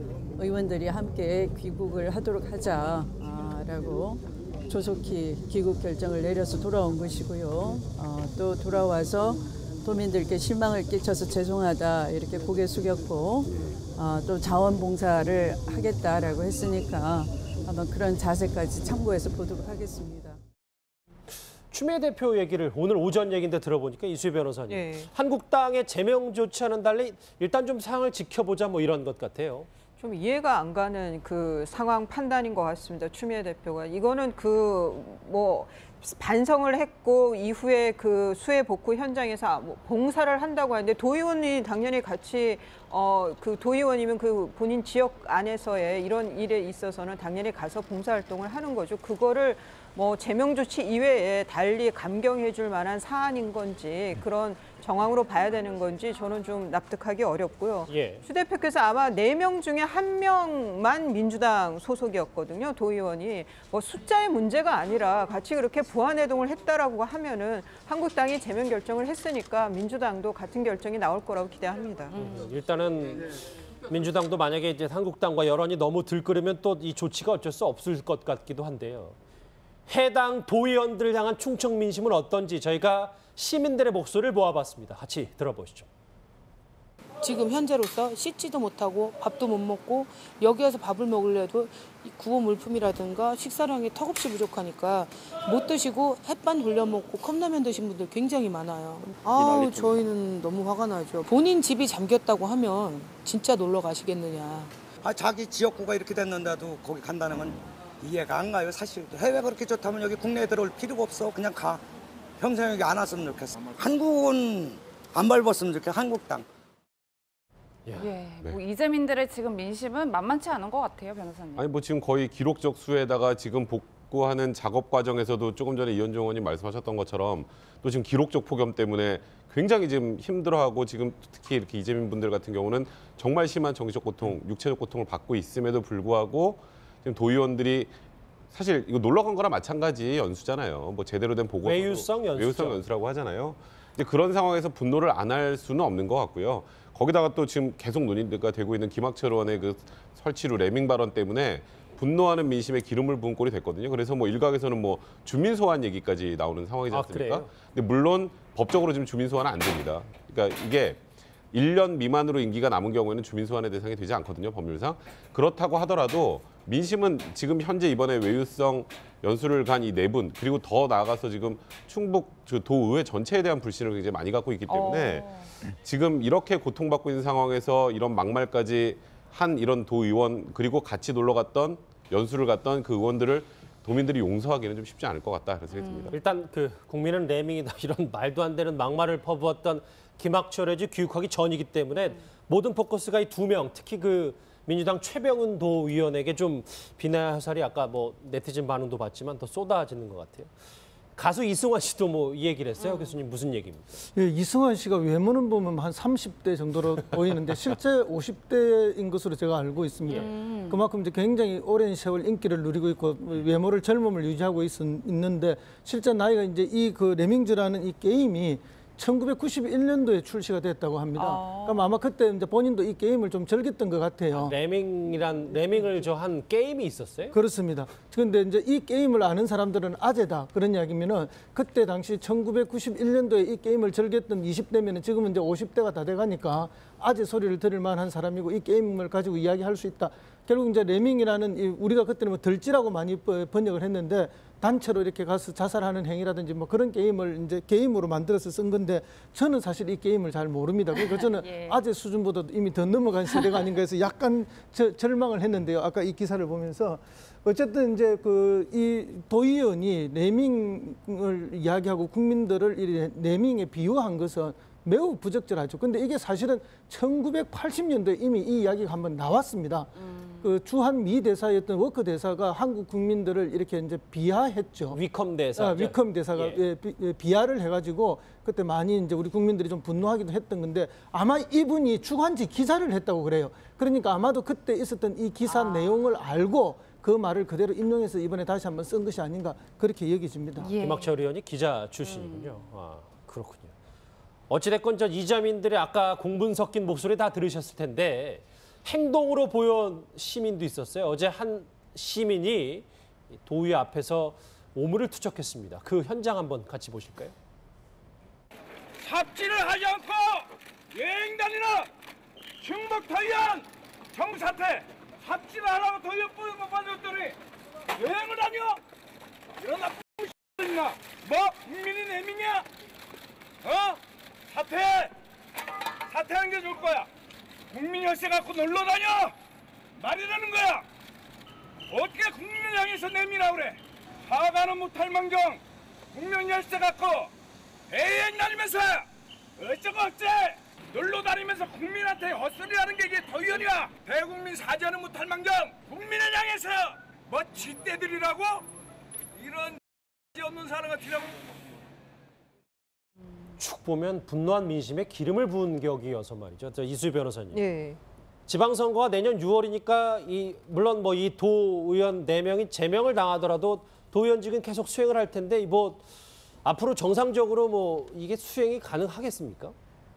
의원들이 함께 귀국을 하도록 하자라고 조속히 귀국 결정을 내려서 돌아온 것이고요. 어, 또 돌아와서 도민들께 실망을 끼쳐서 죄송하다 이렇게 고개 숙였고 어, 또 자원봉사를 하겠다라고 했으니까 아마 그런 자세까지 참고해서 보도록 하겠습니다. 추미애 대표 얘기를 오늘 오전 얘기인데 들어보니까 이수희 변호사님 예. 한국당의 제명 조치하는 달리 일단 좀 상황을 지켜보자 뭐 이런 것 같아요. 좀 이해가 안 가는 그 상황 판단인 것 같습니다. 추미애 대표가 이거는 그 뭐 반성을 했고 이후에 그 수해 복구 현장에서 뭐 봉사를 한다고 하는데 도의원이 당연히 같이 어 그 도의원이면 그 본인 지역 안에서의 이런 일에 있어서는 당연히 가서 봉사 활동을 하는 거죠. 그거를 뭐 제명 조치 이외에 달리 감경해 줄 만한 사안인 건지 그런 정황으로 봐야 되는 건지 저는 좀 납득하기 어렵고요. 예. 추 대표께서 아마 네 명 중에 한 명만 민주당 소속이었거든요. 도의원이 뭐 숫자의 문제가 아니라 같이 그렇게 부안해동을 했다라고 하면은 한국당이 제명 결정을 했으니까 민주당도 같은 결정이 나올 거라고 기대합니다. 일단은 민주당도 만약에 이제 한국당과 여론이 너무 들끓으면 또 이 조치가 어쩔 수 없을 것 같기도 한데요. 해당 도의원들을 향한 충청 민심은 어떤지 저희가 시민들의 목소리를 모아봤습니다. 같이 들어보시죠. 지금 현재로서 씻지도 못하고 밥도 못 먹고 여기 와서 밥을 먹으려도 이 구호 물품이라든가 식사량이 턱없이 부족하니까 못 드시고 햇반 돌려 먹고 컵라면 드신 분들 굉장히 많아요. 아우 저희는 너무 화가 나죠. 본인 집이 잠겼다고 하면 진짜 놀러 가시겠느냐. 아, 자기 지역구가 이렇게 됐는데도 거기 간다는 건 이해가 안 가요. 사실 해외가 그렇게 좋다면 여기 국내에 들어올 필요가 없어. 그냥 가. 평생 여기 안 왔으면 좋겠어. 한국은 안 밟았으면 좋겠어. 한국 땅. 예, 뭐 이재민들의 지금 민심은 만만치 않은 것 같아요, 변호사님. 아니 뭐 지금 거의 기록적 수에다가 지금 복구하는 작업 과정에서도 조금 전에 이현종 의원님 말씀하셨던 것처럼 또 지금 기록적 폭염 때문에 굉장히 지금 힘들어하고 지금 특히 이렇게 이재민 분들 같은 경우는 정말 심한 정신적 고통, 육체적 고통을 받고 있음에도 불구하고 지금 도의원들이 사실 이거 놀러 간 거랑 마찬가지 연수잖아요. 뭐 제대로 된 보고 외유성 연수죠. 외유성 연수라고 하잖아요. 근데 그런 상황에서 분노를 안 할 수는 없는 것 같고요. 거기다가 또 지금 계속 논의가 되고 있는 김학철 의원의 그 설치루 레밍 발언 때문에 분노하는 민심에 기름을 부은 꼴이 됐거든요. 그래서 뭐 일각에서는 뭐 주민 소환 얘기까지 나오는 상황이지 아, 않습니까? 그래요? 근데 물론 법적으로 지금 주민 소환은 안 됩니다. 그러니까 이게 1년 미만으로 임기가 남은 경우에는 주민 소환의 대상이 되지 않거든요, 법률상. 그렇다고 하더라도 민심은 지금 현재 이번에 외유성 연수를 간 이 네 분 그리고 더 나아가서 지금 충북 그 도의회 전체에 대한 불신을 굉장히 많이 갖고 있기 때문에 어. 지금 이렇게 고통받고 있는 상황에서 이런 막말까지 한 이런 도의원 그리고 같이 놀러 갔던 연수를 갔던 그 의원들을 도민들이 용서하기는 좀 쉽지 않을 것 같다 그런 생각이 듭니다. 일단 그 국민은 레밍이다 이런 말도 안 되는 막말을 퍼부었던 김학철의 지 교육하기 전이기 때문에 모든 포커스가 이 두 명 특히 그 민주당 최병은 도의원에게 좀 비난 화살이 아까 뭐 네티즌 반응도 봤지만 더 쏟아지는 것 같아요. 가수 이승환 씨도 뭐 이 얘기를 했어요. 교수님 무슨 얘기입니까? 예, 이승환 씨가 외모는 보면 한 30대 정도로 보이는데 실제 50대인 것으로 제가 알고 있습니다. 그만큼 이제 굉장히 오랜 세월 인기를 누리고 있고 외모를 젊음을 유지하고 있, 있는데 실제 나이가 이제 이 그 레밍즈라는 이 게임이 1991년도에 출시가 됐다고 합니다. 아. 그럼 아마 그때 이제 본인도 이 게임을 좀 즐겼던 것 같아요. 레밍이란 레밍을 저 한 게임이 있었어요? 그렇습니다. 그런데 이제 이 게임을 아는 사람들은 아재다 그런 이야기면은 그때 당시 1991년도에 이 게임을 즐겼던 20대면은 지금은 이제 50대가 다 돼가니까 아재 소리를 들을 만한 사람이고 이 게임을 가지고 이야기할 수 있다. 결국 이제 레밍이라는 이 우리가 그때는 뭐 덜지라고 많이 번- 번역을 했는데 단체로 이렇게 가서 자살하는 행위라든지 뭐 그런 게임을 이제 게임으로 만들어서 쓴 건데 저는 사실 이 게임을 잘 모릅니다. 그러니까 저는 예. 아재 수준보다 이미 더 넘어간 세대가 아닌가 해서 약간 저- 절망을 했는데요. 아까 이 기사를 보면서 어쨌든 이제 그 이 도의원이 네밍을 이야기하고 국민들을 이 네밍에 비유한 것은 매우 부적절하죠. 근데 이게 사실은 1980년도에 이미 이 이야기가 한번 나왔습니다. 그 주한 미 대사였던 워커 대사가 한국 국민들을 이렇게 이제 비하했죠. 위컴 대사. 아, 위컴 대사가 예. 예, 비, 예, 비하를 해가지고 그때 많이 이제 우리 국민들이 좀 분노하기도 했던 건데 아마 이분이 주간지 기사를 했다고 그래요. 그러니까 아마도 그때 있었던 이 기사 내용을 알고 그 말을 그대로 인용해서 이번에 다시 한번 쓴 것이 아닌가 그렇게 여겨집니다. 예. 김학철 의원이 기자 출신이군요. 아, 그렇군요. 어찌됐건 저 이자민들의 아까 공분 섞인 목소리 다 들으셨을 텐데 행동으로 보여온 시민도 있었어요. 어제 한 시민이 도의 앞에서 오물을 투척했습니다. 그 현장 한번 같이 보실까요? 삽질을 하지 않고 여행 다니는 충북 도의원 정사태 삽질 뿌리 못 받았더니 여행을 다녀? 이런 나쁜 X나 뭐 국민이 내미냐? 어? 사퇴! 사퇴하는 게 좋을 거야. 국민 열쇠 갖고 놀러 다녀! 말이라는 거야! 어떻게 국민을 향해서 내미라 그래? 사과는 못할 망정! 국민 열쇠 갖고 여행 다니면서! 어쩌고 어째! 놀러 다니면서 국민한테 헛소리하는 게 이게 도의원이야 대국민 사죄는 못할 망정! 국민을 향해서! 뭐 쥐떼들이라고? 이런 없는 사람 같으라고 축 보면 분노한 민심에 기름을 부은 격이어서 말이죠. 저 이수 변호사님. 예. 지방선거가 내년 6월이니까 이 물론 뭐 이 도의원 네명이 제명을 당하더라도 도의원직은 계속 수행을 할 텐데 뭐 앞으로 정상적으로 뭐 이게 수행이 가능하겠습니까?